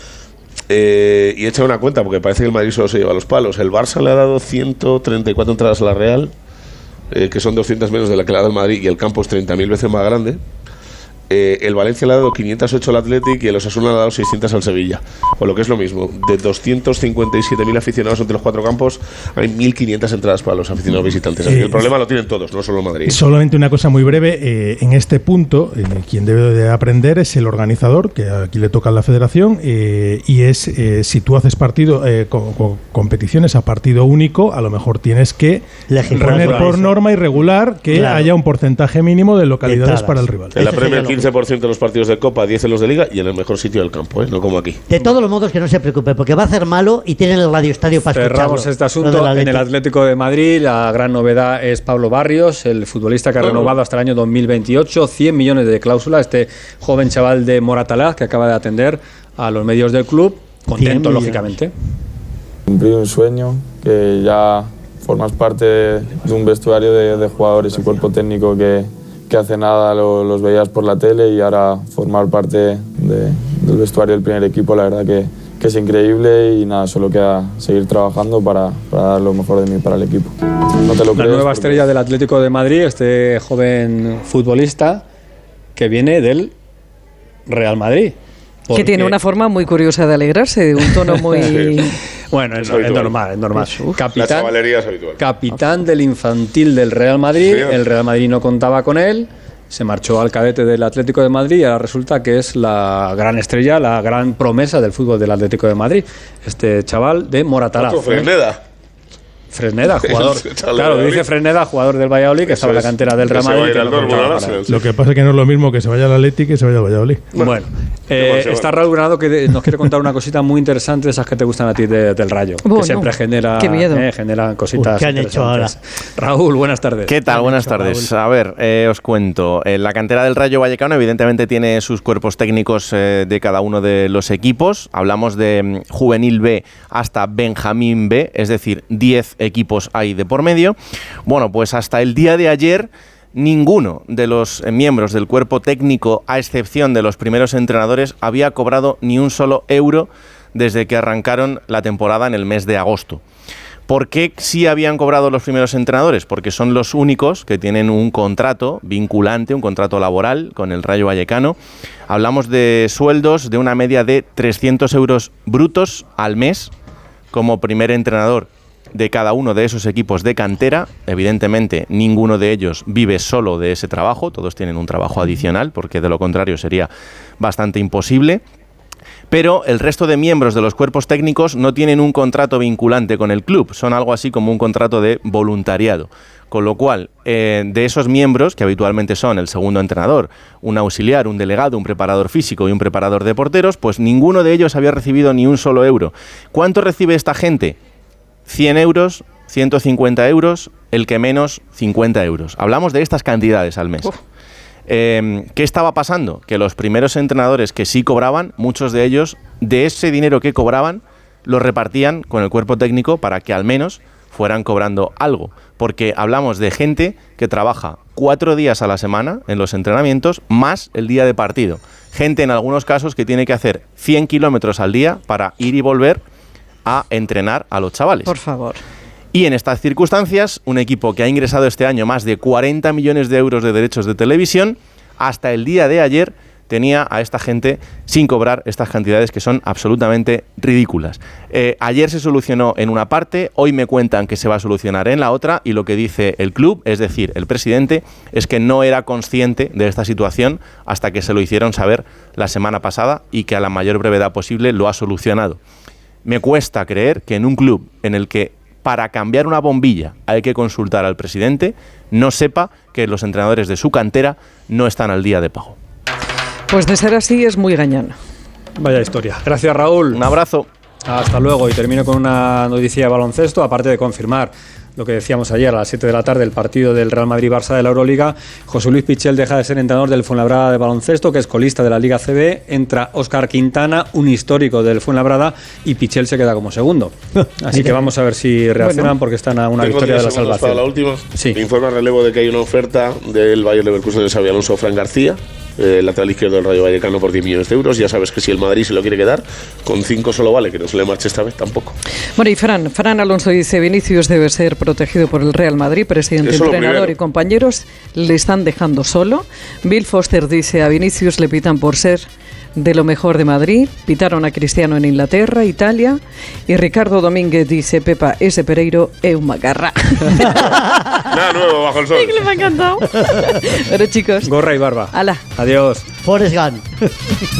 Eh, y he echado una cuenta, porque parece que el Madrid solo se lleva los palos. El Barça le ha dado 134 entradas a la Real, eh, que son 200 menos de la que le ha dado el Madrid, y el campo es 30.000 veces más grande. Eh, el Valencia le ha dado 508 al Athletic y el Osasuna le ha dado 600 al Sevilla. O lo que es lo mismo, de 257.000 aficionados entre los cuatro campos, hay 1.500 entradas para los aficionados visitantes. Así que el Eh, problema lo tienen todos, no solo el Madrid. Solamente una cosa muy breve. eh, en este punto, eh, quien debe de aprender es el organizador, que aquí le toca a la federación, eh, y es eh, si tú haces partido eh, co- co- competiciones a partido único, a lo mejor tienes que Legislar poner sobre por eso. norma irregular que Claro. haya un porcentaje mínimo de localidades Entradas. para el rival. En Ese la Premier sería lo League 15% de los partidos de Copa, 10 en los de Liga y en el mejor sitio del campo, ¿eh? no como aquí. De todos los modos, que no se preocupe, porque va a hacer malo y tienen el radio estadio para Cerramos escucharlo, este lo del asunto en Atleti. el Atlético de Madrid. La gran novedad es Pablo Barrios, el futbolista que ha renovado hasta el año 2028, 100 millones de cláusula. Este joven chaval de Moratalá que acaba de atender a los medios del club, 100 contento millones. lógicamente. cumplir un sueño, que ya formas parte de, de un vestuario de, de jugadores y cuerpo técnico que, que hace nada lo- los veías por la tele y ahora formar parte de- del vestuario del primer equipo, la verdad que, que es increíble y nada, solo queda seguir trabajando para, para dar lo mejor de mí para el equipo. No te lo La crees nueva porque- estrella del Atlético de Madrid, este joven futbolista que viene del Real Madrid. Que tiene Porque- una forma muy curiosa de alegrarse, de un tono muy... Bueno, es, Es es habitual. normal, es normal. La Capitán, chavalería es habitual. capitán del infantil del Real Madrid. Señor. El Real Madrid no contaba con él. Se marchó al cadete del Atlético de Madrid y ahora resulta que es la gran estrella, la gran promesa del fútbol del Atlético de Madrid. Este chaval de Moratalá. Otro Fresneda. Fresneda, jugador. El chaval claro, de dice Madrid. Fresneda, jugador del Valladolid, que Eso estaba en la es. cantera del Que Real se va Madrid. a ir que al no Dortmund contaba ahora, para se él. le- Lo que pasa es que no es lo mismo que se vaya al Atleti que se vaya al Valladolid. Bueno, eh, Igual se va. está Raúl Granado que de- nos quiere contar una cosita muy interesante, de esas que te gustan a ti de- del Rayo, Bueno, que siempre genera, qué miedo. eh, generan cositas. Uy, ¿qué han hecho interesantes. Raúl, buenas tardes. ¿Qué tal? Buenas tardes. A ver, eh, os cuento. Eh, la cantera del Rayo Vallecano evidentemente tiene sus cuerpos técnicos eh, de cada uno de los equipos. Hablamos de mm, Juvenil B hasta Benjamín B, es decir, 10 equipos hay de por medio. Bueno, pues hasta el día de ayer... Ninguno de los eh, miembros del cuerpo técnico, a excepción de los primeros entrenadores, había cobrado ni un solo euro desde que arrancaron la temporada en el mes de agosto. ¿Por qué sí habían cobrado los primeros entrenadores? Porque son los únicos que tienen un contrato vinculante, un contrato laboral con el Rayo Vallecano. Hablamos de sueldos de una media de 300 euros brutos al mes como primer entrenador de cada uno de esos equipos de cantera. Evidentemente, ninguno de ellos vive solo de ese trabajo, todos tienen un trabajo adicional, porque de lo contrario sería bastante imposible pero el resto de miembros de los cuerpos técnicos no tienen un contrato vinculante con el club, son algo así como un contrato de voluntariado. Con lo cual, eh, de esos miembros, que habitualmente son el segundo entrenador, un auxiliar, un delegado, un preparador físico y un preparador de porteros, pues ninguno de ellos había recibido ni un solo euro. ¿Cuánto recibe esta gente? 100 euros, 150 euros, el que menos 50 euros. Hablamos de estas cantidades al mes. Eh, ¿Qué estaba pasando? Que los primeros entrenadores que sí cobraban, muchos de ellos, de ese dinero que cobraban, lo repartían con el cuerpo técnico para que al menos fueran cobrando algo. Porque hablamos de gente que trabaja cuatro días a la semana en los entrenamientos, más el día de partido. Gente en algunos casos que tiene que hacer 100 kilómetros al día para ir y volver a entrenar a los chavales. Por favor. Y en estas circunstancias, un equipo que ha ingresado este año más de 40 millones de euros de derechos de televisión, hasta el día de ayer tenía a esta gente sin cobrar estas cantidades que son absolutamente ridículas. Eh, ayer se solucionó en una parte, hoy me cuentan que se va a solucionar en la otra y lo que dice el club, es decir, el presidente, es que no era consciente de esta situación hasta que se lo hicieron saber la semana pasada y que a la mayor brevedad posible lo ha solucionado. Me cuesta creer que en un club en el que para cambiar una bombilla hay que consultar al presidente, no sepa que los entrenadores de su cantera no están al día de pago. Pues de ser así es muy gañán. Vaya historia. Gracias, Raúl. Un abrazo. Hasta luego y termino con una noticia de baloncesto, aparte de confirmar lo que decíamos ayer a las 7 de la tarde, el partido del Real Madrid-Barça de la Euroliga, José Luis Pichel deja de ser entrenador del Fuenlabrada de baloncesto, que es colista de la Liga CB, entra Óscar Quintana, un histórico del Fuenlabrada, y Pichel se queda como segundo. Así que vamos a ver si reaccionan porque están a una Tengo victoria de 10 la segundos para la salvación. última. Sí. Me Informa relevo de que hay una oferta del Bayern Leverkusen de Xabi Alonso Fran García, eh, lateral izquierdo del Rayo Vallecano por 10 millones de euros. Ya sabes que si el Madrid se lo quiere quedar, con 5 solo vale, que no se le marche esta vez tampoco. Bueno, y Fran, Fran Alonso dice, Vinicius debe ser protegido por el Real Madrid, presidente, Eso lo entrenador primero. y compañeros, le están dejando solo. Bill Foster dice, a Vinicius le pitan por ser de lo mejor de Madrid, pitaron a Cristiano en Inglaterra, Italia, y Ricardo Domínguez dice, Pepa, ese Pereiro es un macarra. Nada nuevo bajo el sol. Me ha encantado. Pero chicos, Gorra y barba. Ala. Adiós. Forrest Gump.